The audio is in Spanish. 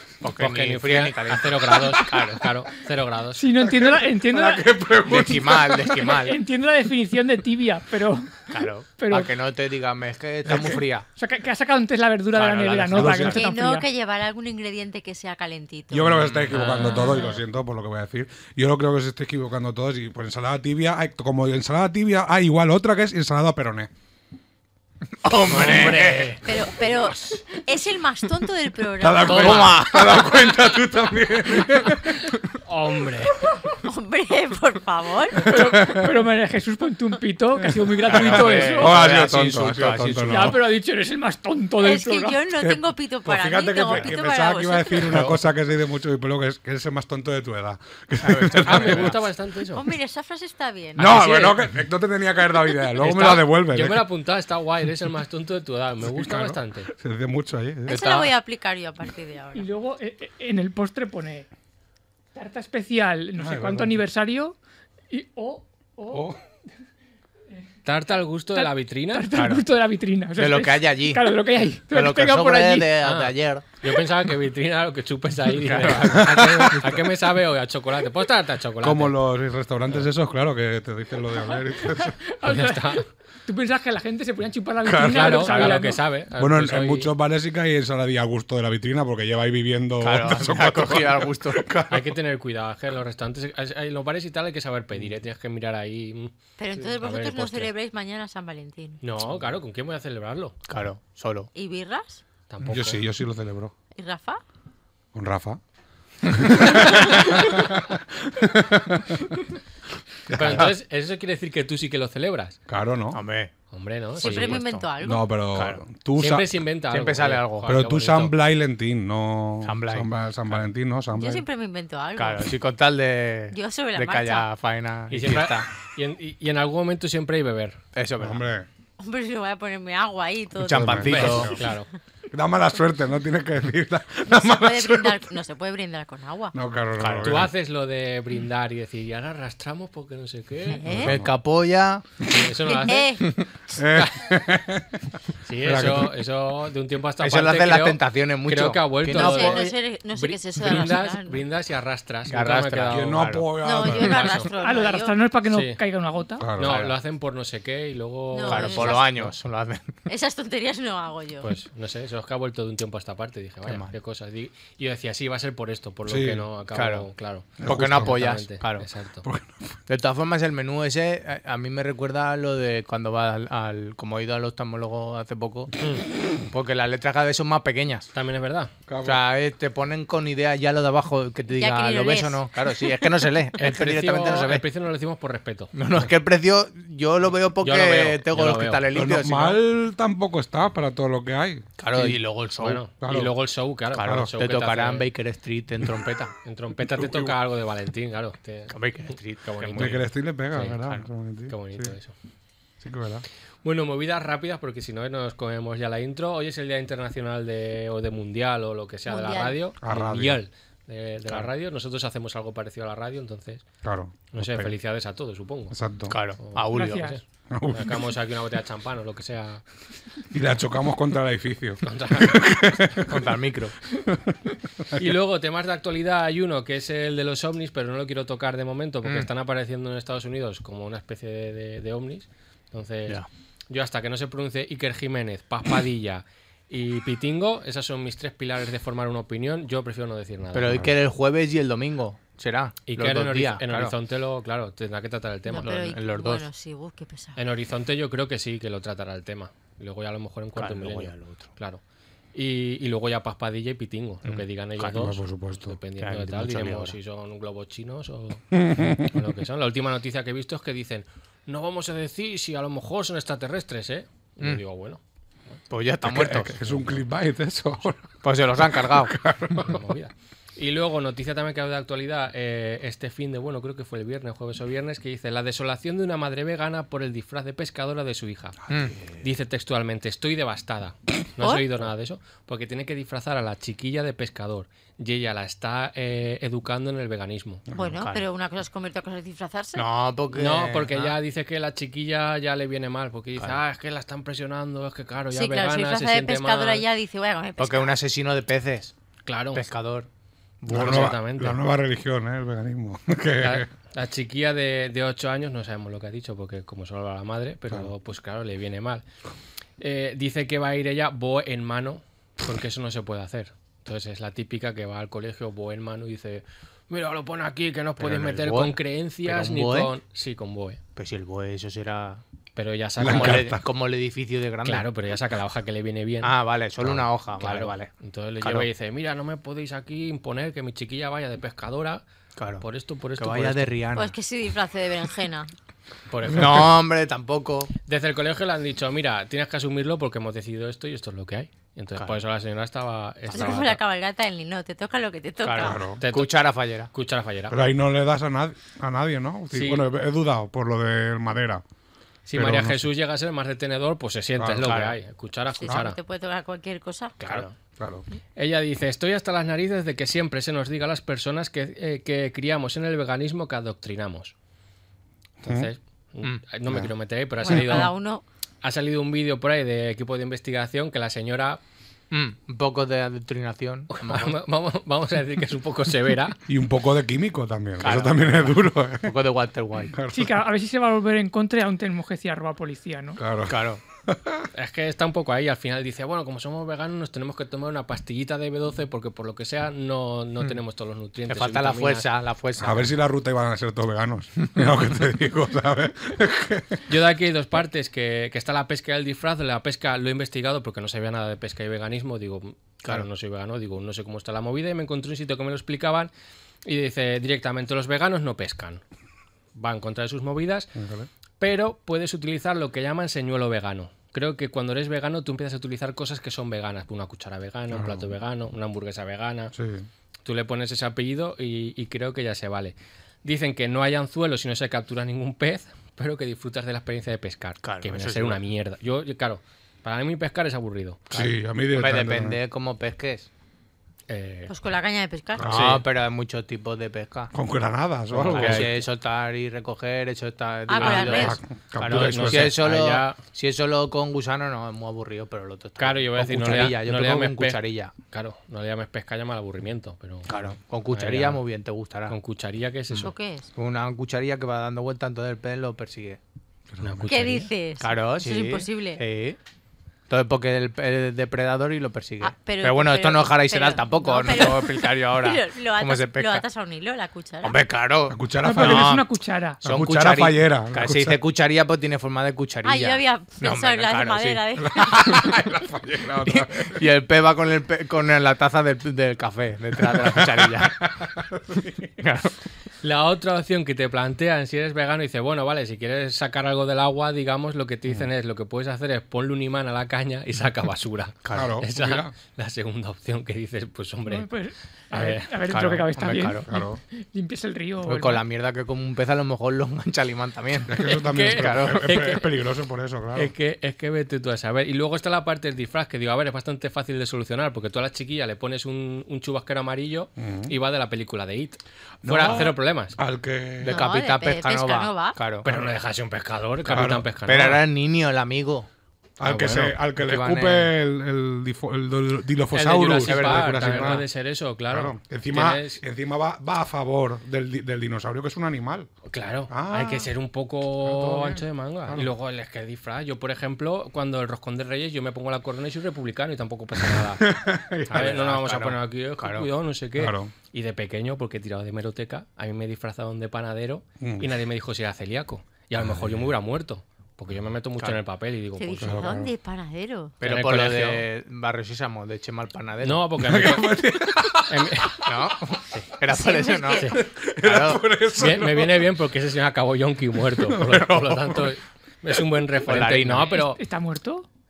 Porque, Porque ni ni fría fría, ni a caliente. cero grados, claro, claro, cero grados. Sí, no entiendo la, entiendo la, Decimal, decimal. entiendo la definición de tibia, pero. Claro. Pero- Para que no te digan, es que está muy fría. O sea, que, que ha sacado antes la verdura Claro, de la la nevera, de- ¿no? Para que no esté Que tan no, fría. que llevar algún ingrediente que sea calentito. Yo creo que se está equivocando todo y lo siento por lo que voy a decir. Yo creo que se está equivocando todos y por ensalada tibia, hay- como ensalada tibia hay igual otra que es ensalada peroné. ¡Hombre! Pero, pero es el más tonto del ¿Te has programa. dado cuenta? ¿Te has dado cuenta tú también? Hombre, Hombre, por favor. Pero María Jesús, ponte un pito, que ha sido muy gratuito hombre. eso. Oh, ha sido Así tonto, insulto, ha sido así tonto, insulto. no. Ya, pero ha dicho, eres el más tonto del Es que programa. yo no tengo pito Pues para mí, fíjate que, tengo pe- que pito para pensaba que iba a vosotros. decir una cosa que se dice mucho y pero que es, que es el más tonto de tu edad. ah, me gusta bastante eso. Oh, mira, esa frase está bien. no, que sí? pero no, que, no te tenía que haber dado idea. Luego me Está- la devuelven. Yo ¿eh? me la apuntaba, está guay, eres el más tonto de tu edad, me gusta Claro. bastante. Se dice mucho ahí. ¿eh? Esa la voy a aplicar yo a partir de ahora. Y luego eh, eh, en el postre pone tarta especial, no sé cuánto aniversario, y o. o- Oh. Tarta al gusto de la vitrina. Tarta al gusto de la vitrina. O sea, De lo es- que hay allí. Claro, de lo que hay ahí. De Pero lo que tenga por sobra allí. de, de Ah. ayer. Yo pensaba que vitrina lo que chupes ahí. dices, ¿a, a qué, a qué me sabe hoy? A chocolate. Pues tarta a chocolate. Como los restaurantes esos, claro, que te dicen lo de oler. y todo eso. O Pues ya sea, está. Tú pensabas que la gente se ponía a chupar la vitrina. Claro, sabía, a lo que ¿no? sabe. A Bueno, ver, en, pues en hoy muchos bares sí que hay ensaladilla a gusto de la vitrina porque lleva ahí viviendo Claro, tres o me ha cuatro cogido al gusto. Hay que tener cuidado. es que en los restaurantes, en los bares y tal hay que saber pedir. ¿eh? Tienes que mirar ahí. mm. Pero entonces A ver, vosotros no postre. celebráis mañana San Valentín. No, claro, ¿con quién voy a celebrarlo? Claro, solo. ¿Y birras? Tampoco. Yo sí, yo sí lo celebro. ¿Y Rafa? Con Rafa. Pero entonces, ¿eso quiere decir que tú sí que lo celebras? Claro, ¿no? Hombre. Hombre, ¿no? Siempre Sí. me invento algo. No, pero Claro. tú Siempre Sa- se inventa siempre algo, sale oye. algo. Joder, pero qué tú bonito. San Blailentín, no San Blai. San, Ba- San Valentín, no San Yo Blai. siempre me invento algo. Claro, sí, con tal de. Yo sobre la de marcha. calla, faena. Y, Y siempre- fiesta. y en, y- y en algún momento siempre hay beber. Eso, es verdad. Hombre, Hombre, yo voy a ponerme agua ahí y todo. Un champancito. Pues, claro. da mala suerte, no tienes que decir la, No la se, mala puede suerte. brindar, no se puede brindar con agua. No, claro, no, Claro, no, Tú no. haces lo de brindar y decir, y ahora arrastramos porque no sé qué. ¿Eh? Se escapó ya. Eso no lo haces. Eh, Eh, Sí, Espera, eso, eso de un tiempo hasta Eso lo hacen las tentaciones mucho. Creo que ha vuelto. Que no, lo sé, de- no, sé, no sé qué es eso de arrastrar. brindas, brindas y arrastras. Y Nunca me he arrastras. quedado- que no Claro. apoya. No, yo no arrastro. Ah, lo de no, yo- arrastrar no es para que no Sí. caiga una gota. Claro. No, Claro. lo hacen por no sé qué y luego. No, Claro, esas- por los años lo hacen. Esas tonterías no hago yo. Pues no sé, eso es que ha vuelto de un tiempo a esta parte. Dije, vaya, qué, mal. cosas. Y y yo decía, sí, va a ser por esto, por lo Sí, que no acabo. Claro, claro. Porque no apoyas. Claro. Exacto. De todas formas, el menú ese a- a mí me recuerda a lo de cuando va al, al- como he ido al oftalmólogo hace poco, porque las letras cada vez son más pequeñas. También es verdad. O sea, eh, te ponen con idea ya lo de abajo que te Ya que diga, ni ¿lo lo ves o lees". no? Claro, sí, es que no se lee, El es que precio, directamente no se el ve. precio no lo decimos por respeto. No, no, es que el precio yo lo veo porque Yo lo veo, yo tengo lo los veo. cristales Lo limpios. si no- normal tampoco está para todo lo que hay. Claro, y luego el show. Bueno, claro. Y luego el show, claro. claro, el show te que tocarán hace- Baker Street en trompeta. En trompeta te toca algo de Valentín, claro. Te- Baker Street, Qué que bonito. muy- De Crestín le pega, Sí, ¿verdad? claro. Valentín. Qué bonito Sí, eso. Sí, que verdad. Bueno, movidas rápidas porque si no nos comemos ya la intro. Hoy es el día internacional de, o de mundial o lo que sea de la Mundial. radio. A radio. Mundial de, de la radio. Nosotros hacemos algo parecido a la radio, entonces, Claro. no sé, felicidades a todos, supongo. Exacto. Claro, a Julio. Gracias. Sacamos aquí una botella de champán o lo que sea Y la chocamos contra el edificio. Contra el micro. Y luego, temas de actualidad, hay uno que es el de los ovnis, pero no lo quiero tocar de momento Mm. porque están apareciendo en Estados Unidos como una especie de, de- de ovnis. Entonces, Ya. yo hasta que no se pronuncie Iker Jiménez, Paspadilla y Pitingo, esas son mis tres pilares de formar una opinión. Yo prefiero no decir nada. Pero hay que el jueves y el domingo. Será. y los que en, dos horiz- días, en claro. Horizonte, lo, claro, tendrá que tratar el tema. No, pero en- y- en los dos. bueno, sí, uh, qué pesado. En Horizonte yo creo que sí, que lo tratará el tema. Y luego ya a lo mejor en cuanto Claro, luego ya lo otro. Claro. Y, y luego ya Paspadilla y Pitingo, lo que digan ellos Claro, dos. por supuesto. Dependiendo Claro, de tal, mucho lío diremos ahora. si son globos chinos o, o lo que son. La última noticia que he visto es que dicen, no vamos a decir si a lo mejor son extraterrestres, ¿eh? Y yo digo, bueno, Pues ya están Es muertos. que Es un clickbait eso. Pues se los han cargado. una movida. Y luego, noticia también que ha habido de actualidad, eh, este fin de, bueno, creo que fue el viernes, jueves o viernes, que dice, la desolación de una madre vegana por el disfraz de pescadora de su hija. Dice textualmente, estoy devastada. ¿No has ¿Por? oído nada de eso? Porque tiene que disfrazar a la chiquilla de pescador y ella la está eh, educando en el veganismo. Bueno, pero una cosa es comer, otra cosa es disfrazarse. No, porque. No, porque ah, ya dice que la chiquilla ya le viene mal, porque dice, ah, es que la están presionando, es que claro, ya sí, claro, vegana, si se disfraza de siente pescadora mal. ya dice, voy a comer Porque pescado. un asesino de peces. Claro, Pescador. La nueva, exactamente. la nueva religión, ¿eh? el veganismo. Que- La, la chiquilla de, de 8 años, no sabemos lo que ha dicho, porque como solo habla la madre, pero pues claro, le viene mal. Eh, dice que va a ir ella boe en mano, porque eso no se puede hacer. Entonces es la típica que va al colegio boe en mano y dice, mira, lo pone aquí, que no os podéis no es meter boe, con creencias pero un eh? ni boe. con... Sí, con boe. Pues si el boe, eso será. Pero ella saca... Como el, como el edificio de grande. Claro, pero ella saca la hoja que le viene bien. Ah, vale, solo una hoja. Claro. Vale, vale. Entonces le Claro. lleva y dice, mira, no me podéis aquí imponer que mi chiquilla vaya de pescadora. Claro. Por esto, por que esto, por vaya esto". de Rihanna. Pues que sí disfrace de berenjena. Por ejemplo. No, hombre, tampoco. Desde el colegio le han dicho, mira, tienes que asumirlo porque hemos decidido esto y esto es lo que hay. Y Entonces, Claro. por eso la señora estaba... Es estaba como la cabalgata del Nino, te toca lo que te toca. Claro. Te to- Cuchara fallera. Escucha la fallera. Pero ahí no le das a, nadie a nadie, ¿no? Sí, Sí. Bueno, he he dudado por lo de madera. si pero María no sé. Jesús llega a ser más retenedor, pues se siente, Claro, es lo claro. que hay. Cuchara, Sí, sí, cuchara. te puede tocar cualquier cosa. Claro. Claro. Ella dice, estoy hasta las narices de que siempre se nos diga a las personas que, eh, que criamos en el veganismo que adoctrinamos. Entonces, Mm. No me quiero meter ahí, pero ha Bueno, salido, cada uno. ha salido un vídeo por ahí de equipo de investigación que la señora, Mm, un poco de adoctrinación. a lo mejor. vamos, vamos a decir que es un poco severa, Y un poco de químico también. Eso también es duro, ¿eh? Un poco de Walter White. Claro. Sí, claro, a ver si se va a volver en contra y aún tenemos que decir arroba policía, ¿no? Claro. Claro. es que está un poco ahí. Al final dice, bueno, como somos veganos nos tenemos que tomar una pastillita de B12 porque por lo que sea no, no tenemos todos los Le nutrientes. y Hmm. falta la vitaminas". fuerza, la fuerza. A ver si la ruta iban a ser todos veganos. Mira lo que te digo, ¿sabes? Yo de aquí hay dos partes, que, que está la pesca y el disfraz. La pesca lo he investigado porque no sabía nada de pesca y veganismo. Digo, "Mm, claro, no soy vegano, digo, no sé cómo está la movida. Y me encontré un sitio que me lo explicaban y dice, directamente los veganos no pescan. Van contra de sus movidas, pero puedes utilizar lo que llaman señuelo vegano. Creo que cuando eres vegano tú empiezas a utilizar cosas que son veganas. Una cuchara vegana, Ah. un plato vegano, una hamburguesa vegana. Sí. Tú le pones ese apellido y, y creo que ya se vale. Dicen que no hay anzuelos si no se captura ningún pez, pero que disfrutas de la experiencia de pescar. Claro, que viene eso a es ser una verdad. mierda. Yo, yo, claro, para mí pescar es aburrido. Sí, a mí Hombre, directamente no. depende cómo pesques. Eh, Pues con la caña de pescar. No, pero hay muchos tipos de pesca. Con granadas o Con algo. granadas. Si es soltar y recoger, eso está. Ah, con las redes. Captura Claro, y no, si, suelta. es solo, Allá- si es solo con gusano, no, es muy aburrido, pero lo otro está. Claro, yo voy a con decir, no le, cucharilla. da- yo no le pego llames con pe- cucharilla. Claro, no le llames pesca, llama al aburrimiento, pero Claro, con cucharilla Allá. muy bien, te gustará. con cucharilla, ¿qué es eso? ¿Eso qué es? Una cucharilla que va dando vuelta, entonces el pez lo persigue. Una ¿Qué cucharilla. dices? Claro, Eso sí. Eh, es imposible. Sí. Entonces, porque el, el depredador y lo persigue. Ah, pero, pero- bueno, esto pero- no es Jara y pero- Seral tampoco, no, no, pero- te voy a explicar yo ahora Pero lo cómo se atas, lo pesca. atas a un hilo, la cuchara. Hombre, claro. La cuchara No, fa- pero no. es una cuchara. La cuchara cuchari- fallera, la Claro, Si dice cuchara- cucharilla, pues tiene forma de cucharilla. Ay, Ah, yo había No, pensado hombre, en la de claro, sí. madera. ¿eh? la fallera otra vez. Y el pez va con, el pe- con la taza del, del café detrás de la cucharilla. La otra opción que te plantean si eres vegano, dice, bueno, vale, si quieres sacar algo del agua, digamos, lo que te dicen es, lo que puedes hacer es ponle un imán a la caña y saca basura. Claro, Esa mira. la segunda opción que dices, pues hombre, No, pues, a Eh, ver, a ver claro, dentro que cabe está hombre, bien. claro. Claro. Limpies el río. o Porque el con la mar. mierda que como un pez a lo mejor lo engancha limán también. Es que eso también es, que- claro, claro, es- es es que- peligroso por eso, claro. es que es que vete tú a saber. Y luego está la parte del disfraz, que digo, a ver, es bastante fácil de solucionar, porque tú a la chiquilla le pones un, un chubasquero amarillo y va de la película de It. Fuera, cero problemas. Al que. No, Decapita de pe- Pescanova. Pescanova. Claro. Pero no dejas de ser un pescador, capitán pescador. Pero era el niño, el amigo. Al que, se, al que le Iban escupe el, el, difo- el dol- El de Dilophosaurus. Jurassic Park, Jurassic también Park. puede ser eso, claro. Claro. Encima, Tienes- encima va, va a favor del, di- del dinosaurio, que es un animal. Claro, Ah. hay que ser un todo poco bien. ancho de manga. Y luego el es que disfraz. Yo, por ejemplo, cuando el roscón de Reyes, yo me pongo la corona y soy republicano y tampoco pasa nada. A ver, no nos vamos a poner aquí, eh, Claro. cuidado, no sé qué. Claro. Y de pequeño, porque he tirado de meroteca, a mí me disfrazaron de panadero y nadie me dijo si era celíaco. Y a lo mejor yo me hubiera muerto, porque yo me meto mucho en el papel y digo, Te pues, dije, ¿dónde panadero? Pero En el por lo colegio. de Barrio Sésamo, de Chema el panadero. no, porque a mí- en mi- ¿No? Era por Sí, eso, ¿no? porque- Claro. Bien, me viene bien porque ese señor acabó yonki muerto. Por lo, por lo tanto, es un buen referente. harina. No, pero ¿Está muerto?